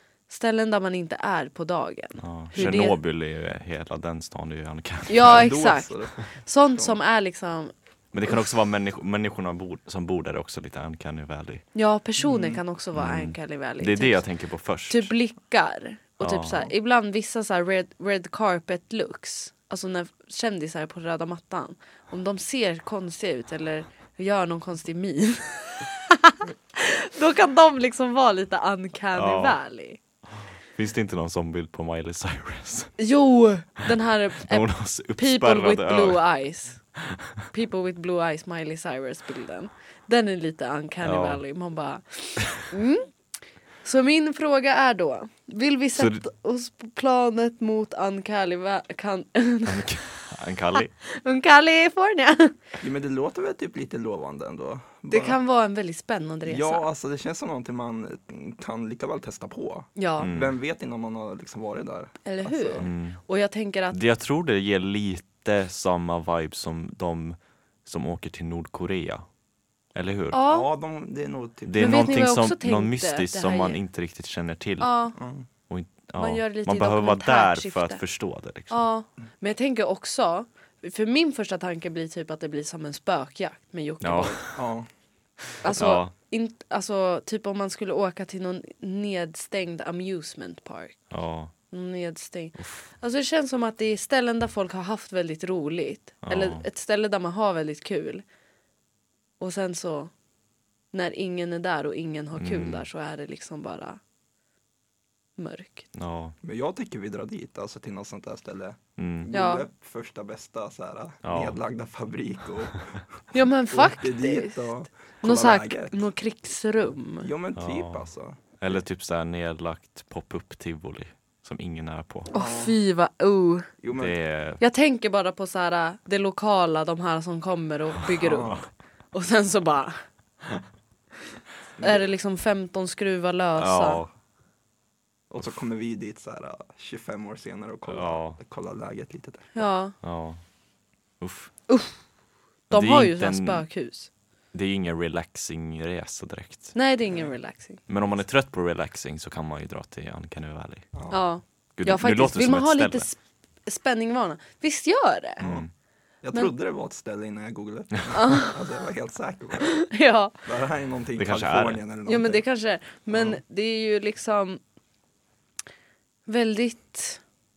Ställen där man inte är på dagen. ja. Hur det- Tjernobyl är ju hela den stan, det är ju Uncanny. Ja Då exakt. så. Sånt som är liksom Men det kan också vara människo- människorna bor, som bor där också lite Uncanny Valley. Ja personer kan också vara uncanny valley. Mm. Det är typ, det jag tänker på först. typ blickar. Och Ja. typ så här, ibland vissa så här red, red carpet looks. Alltså när kändisar på röda mattan. Om de ser konstiga ut eller gör någon konstig min. då kan de liksom vara lite uncanny Ja. valley. Finns det inte någon sån bild på Miley Cyrus? Jo! Den här När eh, hon har så People with uppspärrade blue ögon. eyes. People with blue eyes, Miley Cyrus bilden. Den är lite uncanny Ja. valley. Man bara... Mm. Så min fråga är då, vill vi Så sätta oss på planet mot uncanny, va- kan, En Kalli. California? Jo, men det låter väl typ lite lovande ändå. Det Bara- kan vara en väldigt spännande resa. Ja, alltså det känns som någonting man mm, kan lika väl testa på. Ja, Mm. Vem vet innan man har liksom varit där? eller hur? Alltså, Mm. Och jag tänker att, Det- Jag tror det ger lite samma vibe som de som åker till Nordkorea. Eller hur? ja, Ja, de, det är nog typ Det är Men vet ni vad någonting jag som, också tänkte? någon mystiskt Det här som man är- inte riktigt känner till. ja, Mm. Och in- ja. Man gör det lite man i behöver vara där dokumentärt för att syfte. förstå det. Liksom. ja. Men jag tänker också, för min första tanke blir typ att det blir som en spökjakt med Jockiboi. Ja. Ja, Alltså, Ja. in, alltså typ om man skulle åka till någon nedstängd amusement park. Ja. Någon Nedstängd. Alltså det känns som att det är ställen där folk har haft väldigt roligt. Ja. Eller ett ställe där man har väldigt kul. Och sen så när ingen är där och ingen har kul Mm. där så är det liksom bara mörkt. Ja. men jag tycker vi drar dit, alltså till något sånt där ställe. Mm. Ja. Googla upp första bästa så här, Ja. nedlagda fabrik och Ja men åker dit faktiskt. och Någon, kolla så här, läget. någon krigsrum. Jo men typ Ja. alltså. Eller typ så här nedlagt pop-up tivoli som ingen är på. Åh fy vad oh. Jo, men, Det är... Jag tänker bara på så här, äh, det lokala, de här som kommer och bygger upp. Och sen så bara... Är det liksom 15 skruvar lösa? Ja. Och så kommer vi dit så här, 25 år senare och kollar, Ja. kollar läget lite där. Ja, ja. Uff. De Det är har ju inte sådana en- spökhus. Det är ju ingen relaxing resa direkt. Nej, det är ingen relaxing. Men om man är trött på relaxing så kan man ju dra till Uncanny Valley. Ja, Gud, ja nu faktiskt. låter det Vill som man ett ha ställe. lite sp- spänning i vardagen? Visst gör det? Mm. Jag Men- trodde det var ett ställe innan jag googlade upp det. alltså, jag var helt säker på det. Ja. Det här är någonting Det i kanske är Kalifornien eller någonting. ja, men det kanske är. Men det är ju liksom väldigt...